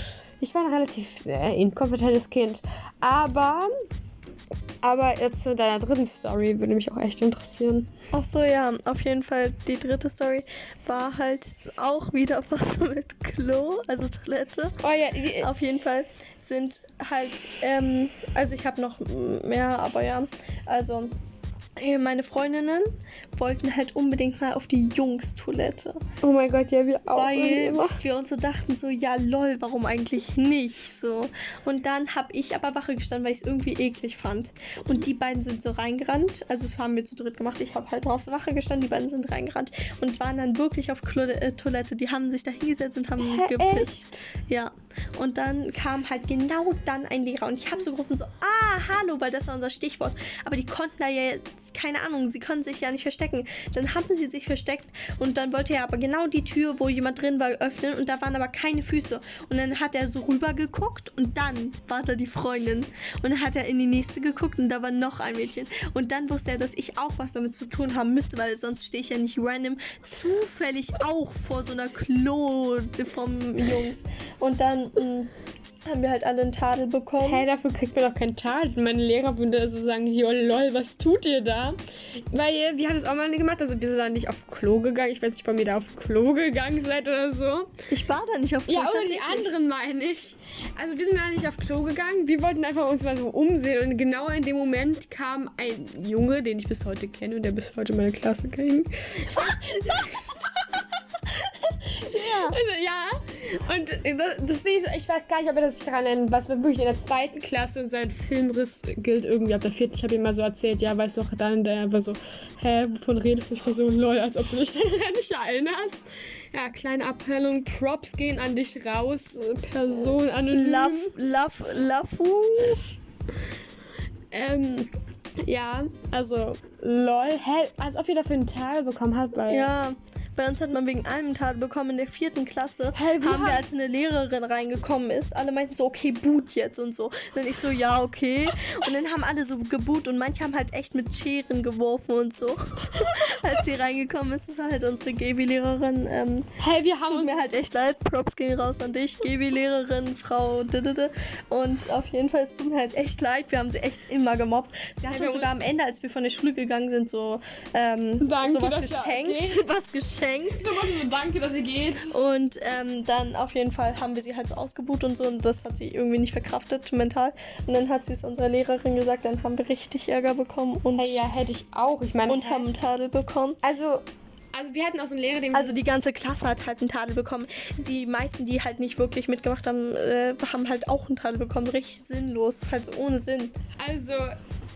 Ich war ein relativ äh, inkompetentes Kind. Aber, aber jetzt zu deiner dritten Story würde mich auch echt interessieren. Ach so, ja, auf jeden Fall. Die dritte Story war halt auch wieder was mit Klo, also Toilette. Oh ja, Auf jeden Fall sind halt, ähm, also ich habe noch mehr, aber ja, also meine Freundinnen wollten halt unbedingt mal auf die Jungs-Toilette. oh mein Gott, ja, wir auch. weil wir uns so dachten, so, ja lol, warum eigentlich nicht? So. Und dann habe ich aber Wache gestanden, weil ich es irgendwie eklig fand. Und die beiden sind so reingerannt. Also das haben wir zu dritt gemacht. Ich habe halt draußen Wache gestanden, die beiden sind reingerannt und waren dann wirklich auf Klo äh, Toilette. Die haben sich da hingesetzt und haben Hä, gepisst. Ja. Und dann kam halt genau dann ein Lehrer und ich habe so gerufen, so, ah, hallo, weil das war unser Stichwort. Aber die konnten da ja jetzt, keine Ahnung, sie konnten sich ja nicht verstecken. Dann haben sie sich versteckt und dann wollte er aber genau die Tür, wo jemand drin war, öffnen und da waren aber keine Füße. Und dann hat er so rüber geguckt und dann war da die Freundin. Und dann hat er in die nächste geguckt und da war noch ein Mädchen. Und dann wusste er, dass ich auch was damit zu tun haben müsste, weil sonst stehe ich ja nicht random zufällig auch vor so einer Klo vom Jungs. Und dann haben wir halt alle einen Tadel bekommen. Hä, dafür kriegt man doch keinen Tadel. Meine Lehrer würden da so sagen, jo lol, was tut ihr da? Weil wir haben das auch mal gemacht, also wir sind da nicht auf Klo gegangen. Ich weiß nicht, ob ihr da auf Klo gegangen seid oder so. Ich war da nicht auf Ja, Klo, oder die anderen meine ich. Also wir sind da nicht auf Klo gegangen. Wir wollten einfach uns mal so umsehen und genau in dem Moment kam ein Junge, den ich bis heute kenne und der bis heute meine Klasse ging. Ja. Also, ja. Und das Ding ist, ich weiß gar nicht, ob er das sich daran erinnert, was war wirklich in der zweiten Klasse und sein Filmriss gilt irgendwie ab der vierten. Ich habe ihm mal so erzählt, ja, weißt du doch, dann der war so, hä, wovon redest du? Ich war so, lol, als ob du dich daran nicht erinnerst. Ja, kleine Abteilung, Props gehen an dich raus, Person anonym. Love, love, love. Ähm, ja, also, lol, hä, als ob ihr dafür einen Teil bekommen habt, weil... Ja, bei uns hat man wegen einem Tadel bekommen in der vierten Klasse. Wir haben wir, als eine Lehrerin reingekommen ist, alle meinten so, okay, boot jetzt und so. Dann ich so, ja, okay. Und dann haben alle so geboot und manche haben halt echt mit Scheren geworfen und so. als sie reingekommen ist, ist halt unsere Gebi-Lehrerin. Ähm, Hä, wir haben tut mir halt echt leid. Props gehen raus an dich, Gebi-Lehrerin, Frau Didede. Und auf jeden Fall, es tut mir halt echt leid. Wir haben sie echt immer gemobbt. Sie hat wir uns sogar am Ende, als wir von der Schule gegangen sind, so ähm, Danke, sowas geschenkt. Was geschenkt. So, so, danke, dass ihr geht. Und ähm, dann auf jeden Fall haben wir sie halt so ausgebucht und so und das hat sie irgendwie nicht verkraftet mental. Und dann hat sie es unserer Lehrerin gesagt, dann haben wir richtig Ärger bekommen und, Hey, ja, hätte ich auch. Ich meine, und haben einen Tadel bekommen. also, also wir hatten auch so einen Lehrer, dem Also die ganze Klasse hat halt einen Tadel bekommen. Die meisten, die halt nicht wirklich mitgemacht haben, äh, haben halt auch einen Tadel bekommen. Richtig sinnlos, halt so ohne Sinn. also